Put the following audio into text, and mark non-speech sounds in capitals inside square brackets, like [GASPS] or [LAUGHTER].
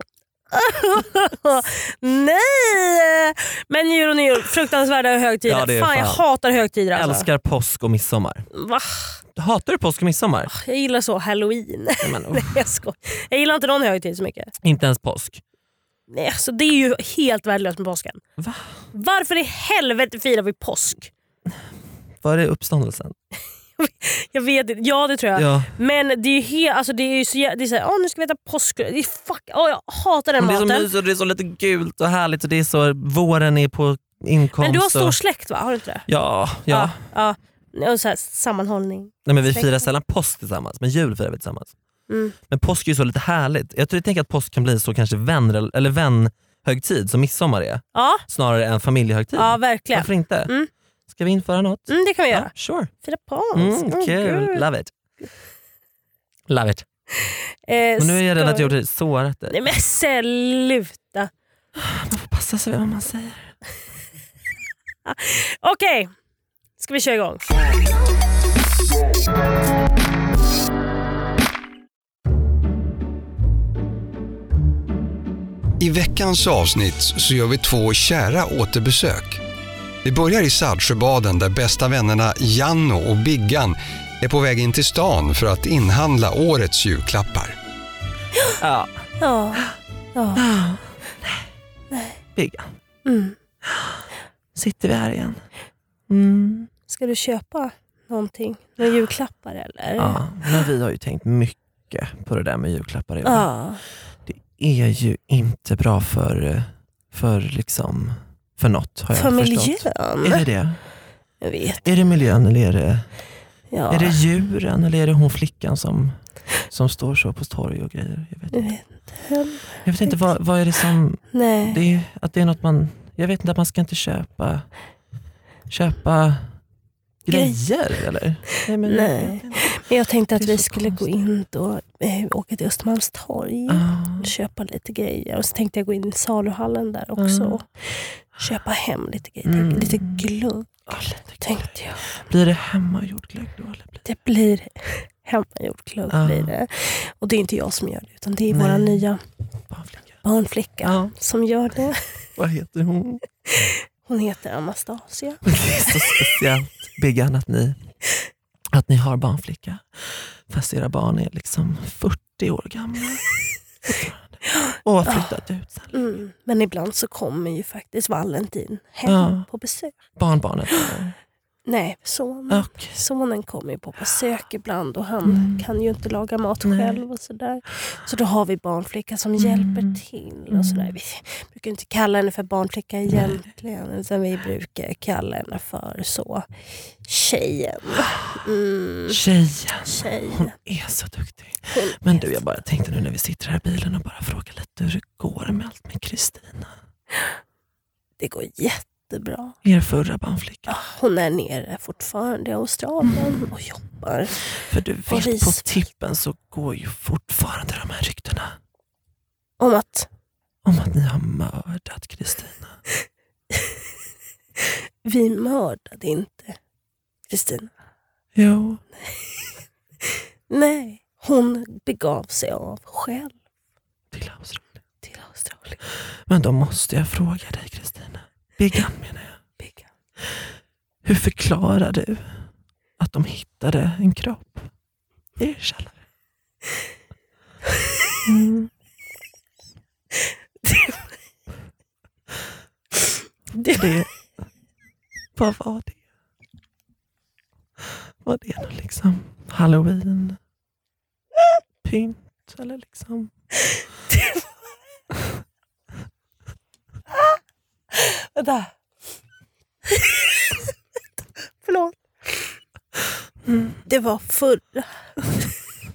Nej! Men jul och nyår, fruktansvärda högtider. Ja, det är fan, jag fan. hatar högtider alltså. Älskar påsk och midsommar. Va? Hatar du påsk och midsommar? Jag gillar så halloween. [LAUGHS] Nej, men, oh, Ah, Nej jag skojar. Jag gillar inte någon högtid så mycket. inte ens påsk. Nej, alltså, det är ju helt värdelöst med påsken. Va? Varför i helvete firar vi påsk? Var är uppståndelsen? Jag vet inte. Ja det tror jag. Ja. Men det är ju helt, alltså det är ju så jä- det är så här, "Åh, nu ska vi äta påsk. Det är fuck, åh, jag hatar den Men det är så maten. mysigt och det är så lite gult och härligt och det är så, våren är på inkomst. Men du har stor och, släkt va? Har du inte det? ja, ja. ja. ja. Och så här, sammanhållning. Nej, men vi firar sällan påsk tillsammans men jul firar vi tillsammans. Mm. Men påsk är ju så lite härligt. Jag tror jag tänker att påsk kan bli så kanske vän, eller vänhögtid som midsommar är. Ja, Snarare än familjehögtid. ja verkligen. Varför inte? Mm. Ska vi införa något? Mm, det kan vi göra. Ja, sure. Fira påsk. Mm, Åh, kul, gud. [LAUGHS] love it. Love it. Eh, Men nu är jag rädd ska- att jag har sårat dig. Nej men sluta. Man får passa sig vad man säger. Okej, ska vi köra igång? I veckans avsnitt så gör vi två kära återbesök. Vi börjar i Saltsjöbaden där bästa vännerna Janno och Biggan är på väg in till stan för att inhandla årets julklappar. [SIGHS] Ja. Ja. ja. Biggan, Mm. [GASPS] sitter vi här igen? Mm. Ska du köpa någonting? Några julklappar eller? Ja, men vi har ju tänkt mycket på det där med julklappar i år. Ja. Det är ju inte bra för, för, liksom, för något har jag För förstått. miljön? Är det det? Jag vet. Är det miljön eller är det, Ja. är det djuren eller är det hon flickan som, som står så på torg och grejer? Jag vet Jag inte, vet inte heller. jag vet inte vad, vad är det som Nej. Det är, att det är något man, jag vet inte att man ska inte köpa, köpa grejer eller? Nej. Men, Nej. Men jag tänkte att Det är vi så skulle konstigt. gå in då, eh, åka till Östermalms torg Ah, och köpa lite grejer. Och så tänkte jag gå in i saluhallen där också Mm. och köpa hem lite grejer. Mm. Lite glögg ah, lite glögg. tänkte jag. Blir det hemmagjord glögg då? Eller blir Det blir hemmagjord glögg. Ja. Blir det. Och det är inte jag som gör det utan det är Ah. Nej. Ah. vår nya det barnflicka? barnflicka Ja, som gör det. vad heter hon? Hon heter Anastasia. [LAUGHS] Det är så speciellt, Biggan, att ni att ni har barnflicka. Fast era barn är liksom 40 år gamla. Och har flyttat ut. sen. Mm. Men ibland så kommer ju faktiskt Valentin hem Ja. på besök. Barnbarnet. eller? Nej, sonen. Och, Sonen kommer ju på besök ibland och han Ah. Mm. kan ju inte laga mat Nej. Mm. själv. och sådär. Så då har vi barnflickan som hjälper till. Och sådär. Vi brukar inte kalla henne för barnflicka egentligen, utan vi brukar kalla henne för så tjejen. Mm, tjejen, tjej. hon är så duktig. Hon [LAUGHS] Men är du, jag bara tänkte nu när vi sitter här i bilen och bara frågar lite hur det går med allt med Kristina. Det går jättebra. Er förra barnflicka. Ah, Hon är nere fortfarande i Mm. Australien och jobbar. För du Och vet, på risfält. tippen så går ju fortfarande de här ryktena Om att om att ni har mördat Kristina. vi mördade inte Kristina. Jo, Nej, hon begav sig av själv till Australien. till Australien. Men då måste jag fråga dig Kristina. Biggan menar jag. Biggan. Hur förklarar du att de hittade en kropp i er källare? Mm. Det- Det, vad var det? Var det någon liksom halloween? Pynt eller liksom? Vänta. Förlåt. Det var förra.